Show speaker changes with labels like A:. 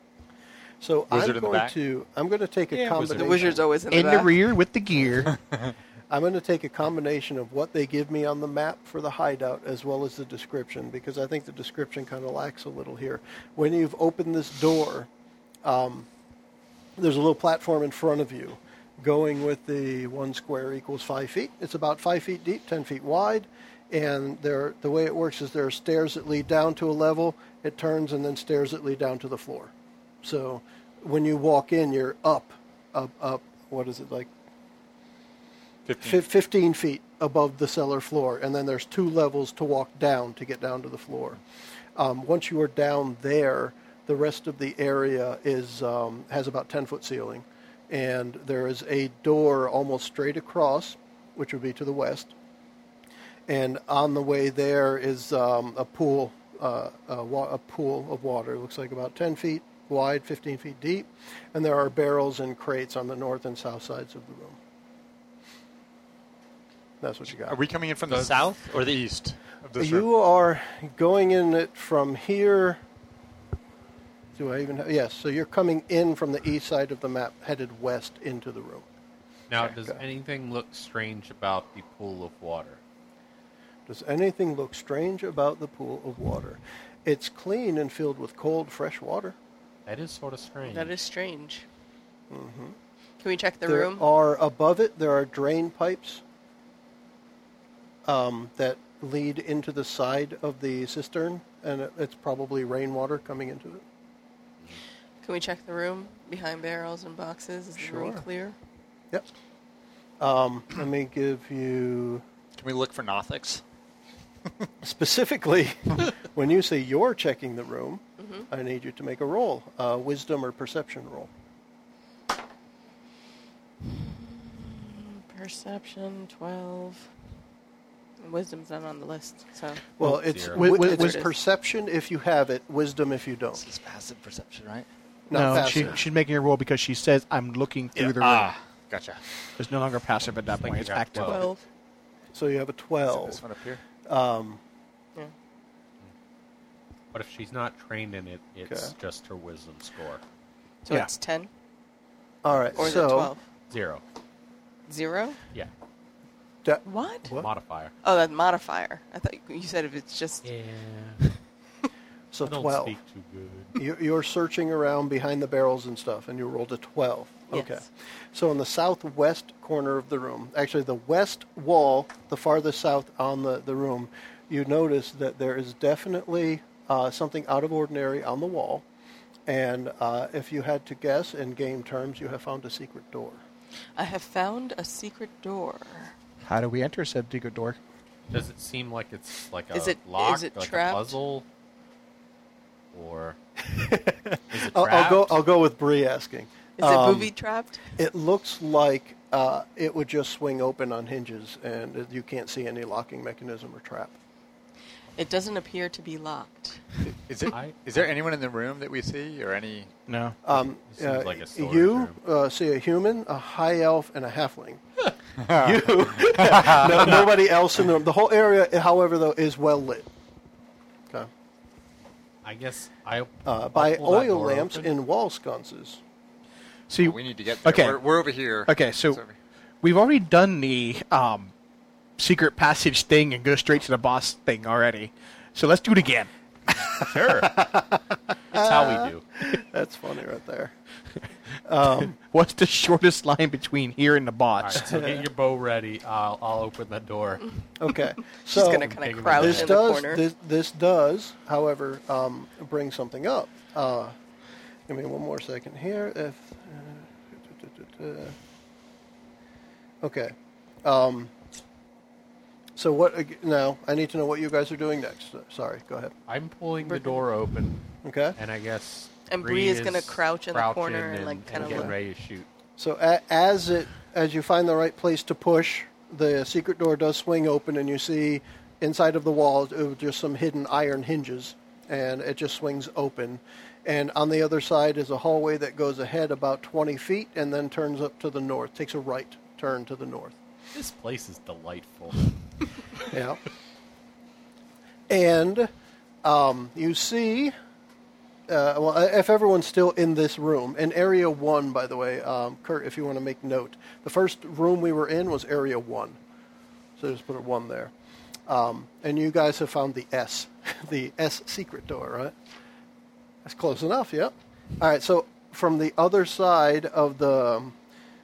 A: so
B: Wizard
A: I'm
B: in the
A: going
B: back?
A: to I'm going to take a
C: Yeah, wizard.
D: The
A: combination.
D: wizard's always in the back.
E: rear with the gear.
A: I'm going to take a combination of what they give me on the map for the hideout as well as the description because I think the description kind of lacks a little here. When you've opened this door, um, there's a little platform in front of you going with the one square equals five feet. It's about five feet deep, ten feet wide, and there the way it works is there are stairs that lead down to a level, it turns, and then stairs that lead down to the floor. So when you walk in, you're up, up, up. What is it like?
B: Fifteen.
A: Fif- 15 feet above the cellar floor, and then there's two levels to walk down to get down to the floor. Um, once you are down there, the rest of the area is um, has about 10 foot ceiling, and there is a door almost straight across, which would be to the west. And on the way there is um, a pool, uh, a, wa- a pool of water. It looks like about 10 feet wide, 15 feet deep, and there are barrels and crates on the north and south sides of the room. That's what you got.
B: Are we coming in from the, south or the east of this
A: you
B: room?
A: are going in it from here. Do I even? Have, yes. So you're coming in from the east side of the map, headed west into the room.
C: Now, does
A: go.
C: anything look strange about the pool of water?
A: Does anything look strange about the pool of water? It's clean and filled with cold, fresh water.
C: That is sort of strange.
D: That is strange.
A: Mm-hmm.
D: Can we check the
A: there
D: room?
A: are above it. There are drain pipes um, that lead into the side of the cistern, and it, it's probably rainwater coming into it.
D: Can we check the room behind barrels and boxes? Is the room
A: Sure.
D: clear?
A: Yep. Um, let me give you
B: Can we look for Nothics?
A: Specifically, when you say you're checking the room,
D: Mm-hmm.
A: I need you to make a roll, a wisdom or perception roll.
D: Perception twelve. Wisdom's not on the list, so
A: Well,
C: Oh,
A: it's,
C: zero.
A: wi-
E: Wi-
A: it's
D: wisdom.
A: perception if you have it, wisdom if you don't.
B: is passive perception, right?
A: Not
E: no, she,
A: passive.
E: she's making a roll because she says, I'm looking through the room.
B: Ah, gotcha.
E: It's no longer passive at that
C: like
E: point.
C: you
E: It's
C: got
E: active.
C: twelve.
D: twelve.
A: So you
B: Is
A: have a Um,
B: it
A: 12.
B: This one up here.
D: Yeah.
C: But if she's not trained in it, it's
A: Okay.
C: just her wisdom score.
D: So
E: Yeah.
D: it's ten
A: All right,
D: or is it
A: so
D: twelve?
C: Zero.
D: zero?
C: Yeah,
A: Da-
D: What?
A: What?
C: modifier.
D: Oh, that modifier. I thought you said if it's just.
C: Yeah.
A: so
C: I don't
A: 12.
C: speak too good.
A: You- You're searching around behind the barrels and stuff, and you rolled a 12. Okay.
D: Yes.
A: So in the southwest corner of the room, actually the west wall, the farthest south on the, the room, you notice that there is definitely uh, something out of ordinary on the wall. And uh, if you had to guess in game terms, you have found a secret door.
D: I have found a secret door.
E: How do we enter said secret door?
C: Does it seem like it's like a
D: Is it-
C: lock,
D: is it
C: like
D: trapped?
C: a puzzle, or is it
A: I'll, I'll go.
C: trapped?
A: I'll go with Bree asking.
D: Is it
A: Um,
D: booby trapped?
A: It looks like uh, it would just swing open on hinges, and it- you can't see any locking mechanism or trap.
D: It doesn't appear to be locked.
B: Is it?
C: I-
B: Is there anyone in the room that we see, or any?
E: No.
A: Um,
C: Seems
A: uh,
C: like a storage
A: you
C: room.
A: uh, see a human, a high elf, and a halfling. you, no, nobody else in the room. The whole area, however, though, is well lit. Okay.
C: I guess I
A: Uh, by
C: pull that
A: oil
C: door
A: lamps
C: open.
A: and wall sconces.
E: See,
B: oh, We need to get there.
E: Okay.
B: We're, we're over here.
E: Okay, so
B: It's over-
E: we've already done the um, secret passage thing and go straight to the boss thing already. So let's do it again.
C: sure. That's how we do.
A: That's funny right there.
E: What's the shortest line between here and the
C: All right,
E: boss?
C: so get your bow ready. I'll, I'll open the door.
A: Okay.
D: She's
A: so,
D: gonna kind
C: Taking
D: of
C: a
D: crouch
A: this
D: in the
A: does
D: corner.
A: this, this does, however, um, bring something up. Uh, give me one more second here. If uh, okay, um, so what? ag- Now I need to know what you guys are doing next. Sorry, go ahead.
C: I'm pulling the door open,
A: Okay.
C: and I guess.
D: And Bree is gonna crouch in the
C: crouching
D: corner and, like, kinda
C: getting
A: look.
C: ready to shoot.
A: So a, as it as you find the right place to push, the secret door does swing open, and you see inside of the wall uh, just some hidden iron hinges, and it just swings open. And on the other side is a hallway that goes ahead about 20 feet, and then turns up to the north, takes a right turn to the north.
C: This place is delightful.
A: Yeah. And um, you see, uh, well, uh, if everyone's still in this room, in Area 1, by the way, um, Kurt, if you want to make note, the first room we were in was Area 1. So just put a 1 there. Um, and you guys have found the S, the S secret door, right? That's close enough, yep. All right, so from the other side of the um,